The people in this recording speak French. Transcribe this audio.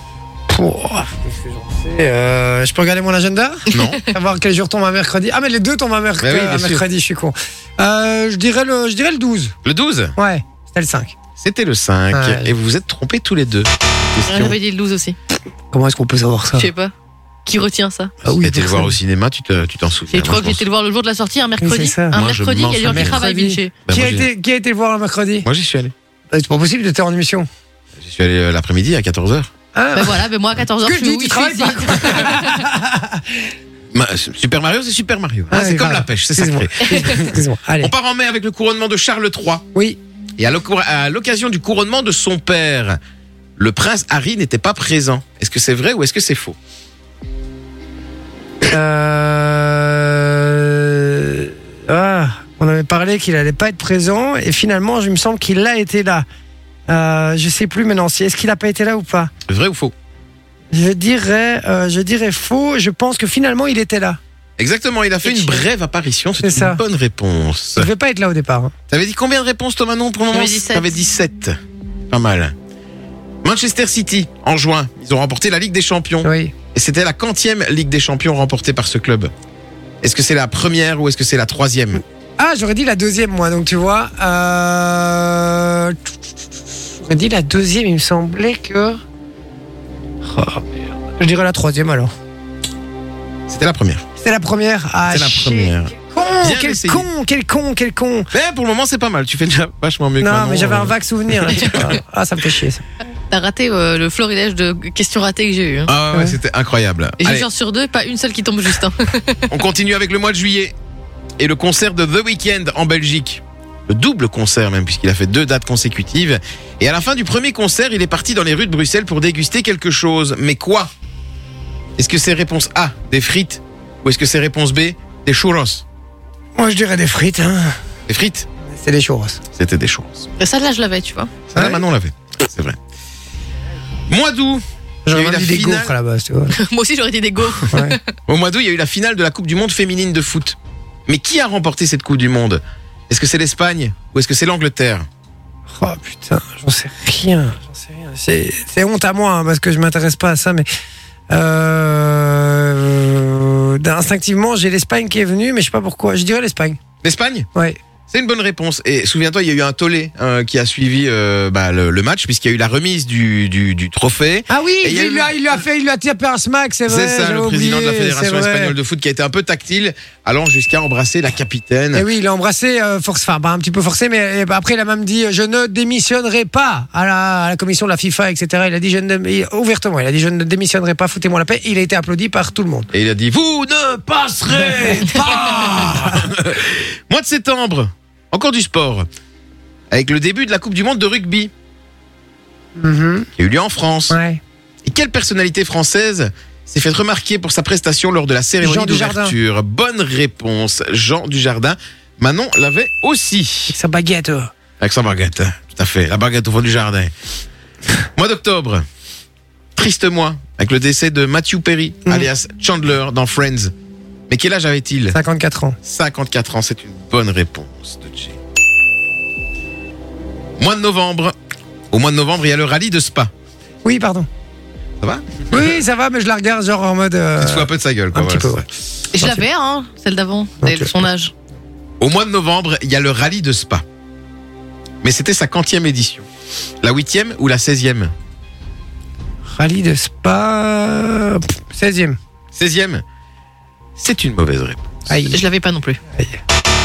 Pouah. Euh, je peux regarder mon agenda Non. Savoir quel jour tombe un mercredi. Ah, mais les deux tombent un merc- Bah oui, un bien sûr. mercredi, je suis con. Euh, je, dirais le, je dirais le 12. Le 12 Ouais, c'était le 5. C'était le 5. Ouais. Et vous vous êtes trompés tous les deux. On Ah Question. avait dit le 12 aussi. Comment est-ce qu'on peut savoir ça Je sais pas. Qui retient ça Ah oui, T'as été le voir personne. au cinéma, tu te- tu t'en souviens. Et tu crois que moi, je j'étais le voir le jour de la sortie, un c'est mercredi ça. Un Moi, je mercredi, il y a des gens qui m'en travaillent, mercredi. Vinci. pense. Bah, Qui a, moi, j'y- été, qui a été le voir le mercredi Moi, j'y suis allé. Bah, C'est pas possible, j'étais en émission. J'y suis allé euh, l'après-midi à 14h. Hein Ben voilà, ben moi à 14h, Que je je suis dis, tu où Je suis travailles ici. pas, Super Mario, c'est Super Mario. Ah, c'est oui, comme voilà. la pêche, c'est Excuse-moi. sacré. Excuse-moi. Allez. On part en mai avec le couronnement de Charles III. Oui. Et à l'oc- à l'occasion du couronnement de son père, le prince Harry n'était pas présent. Est-ce que c'est vrai ou est-ce que c'est faux Euh... ah, on avait parlé qu'il allait pas être présent et finalement, je il me semble qu'il a été là. Euh, je sais plus maintenant. si- Est-ce qu'il a pas été là ou pas Vrai ou faux Je dirais, euh, je dirais faux. Je pense que finalement, il était là. Exactement, il a fait Et une tu- brève apparition, c'est une C'est ça. bonne réponse. Il devait pas être là au départ. hein. T'avais dit combien de réponses Thomas non pour le moment J'avais dit sept. T'avais dit 7. Pas mal. Manchester City, en juin, ils ont remporté la Ligue des Champions. Oui. Et c'était la quantième Ligue des Champions remportée par ce club. Est-ce que c'est la première ou est-ce que c'est la troisième Ah, j'aurais dit la deuxième, moi. Donc tu vois, euh... j'aurais dit la deuxième. Il me semblait que. Oh, merde. Je dirais la troisième alors. C'était la première. C'était la première. Ah, C'était la shit. première. Con, Bien quel essayé. con, quel con, quel con. Mais pour le moment, c'est pas mal. Tu fais déjà vachement mieux que Non, Manon, mais j'avais euh. un vague souvenir. là, tu vois. ah, ça me fait chier. Ça. T'as raté euh, le florilège de questions ratées que j'ai eu. hein. Ah ouais, Ouais. c'était incroyable. Et j'ai une Allez, chance sur deux, pas une seule qui tombe juste. hein. on continue avec le mois de juillet et le concert de The Weeknd en Belgique. Le double concert même, puisqu'il a fait deux dates consécutives. Et à la fin du premier concert, il est parti dans les rues de Bruxelles pour déguster quelque chose. Mais quoi Est-ce que c'est réponse A, des frites Ou est-ce que c'est réponse B, des churros Moi, je dirais des frites. Hein. Des frites C'est des churros. C'était des churros. Et ça, là, je l'avais, tu vois. Ça, là, Ouais. Manon l'avait. C'est vrai. Mois d'août. il y a eu J'aurais la même dit des finale- gaufres à la base, tu vois. Moi aussi, j'aurais dit des gaufres. Ouais. Au mois d'août, il y a eu la finale de la Coupe du Monde féminine de foot. Mais qui a remporté cette Coupe du Monde Est-ce que c'est l'Espagne ou est-ce que c'est l'Angleterre Oh putain, j'en sais rien. J'en sais rien. C'est, c'est honte à moi hein, parce que je m'intéresse pas à ça, mais. Euh, instinctivement, j'ai l'Espagne qui est venue, mais je sais pas pourquoi. Je dirais l'Espagne. L'Espagne Ouais. C'est une bonne réponse. Et souviens-toi, il y a eu un tollé euh, qui a suivi euh, bah, le, le match, puisqu'il y a eu la remise du, du- du trophée. Ah oui, Et il y a il, eu- lui a, il lui a fait, il lui a tapé un smack, Ah, c'est vrai. C'est ça, le j'avais président de la oublié, Fédération c'est vrai. espagnole de foot qui a été un peu tactile, allant jusqu'à embrasser la capitaine. Et Eh oui, il a embrassé, euh, force, enfin, bah, un petit peu forcé, mais euh, bah, après, il a même dit euh, Je ne démissionnerai pas à la, à la commission de la FIFA, etc. Il a dit je ne, dé- il- Ouvertement, il a dit Je ne démissionnerai pas, foutez-moi la paix. Et il a été applaudi par tout le monde. Et il a dit Vous ne passerez Ah pas Mois de septembre, encore du sport. Avec le début de la Coupe du Monde de rugby, Mm-hmm. qui a eu lieu en France. Ouais. Et quelle personnalité française s'est faite remarquer pour sa prestation lors de la Jean cérémonie Dujardin. d'ouverture Bonne réponse, Jean Dujardin. Manon l'avait aussi. Avec sa baguette. euh. Avec sa baguette, hein. tout à fait. La baguette au fond du jardin. mois d'octobre, triste mois, avec le décès de Matthew Perry, Mhm. alias Chandler, dans Friends. Mais quel âge avait-il 54 ans. 54 ans, c'est une bonne réponse de Jay. Mois de novembre. Au mois de novembre, il y a le rallye de Spa. Oui, pardon. Ça va Oui, ça va, mais je la regarde genre en mode. euh, Tu te fous un peu de sa gueule, quoi. un petit peu, c'est ouais. ça. Et je l'avais, hein, celle d'avant, Ok. de son âge. Au mois de novembre, il y a le rallye de Spa. Mais c'était sa quantième édition. La huitième ou la seizième Rallye de Spa. pff, 16e. Seizième C'est une mauvaise réponse. Aïe. Je l'avais pas non plus.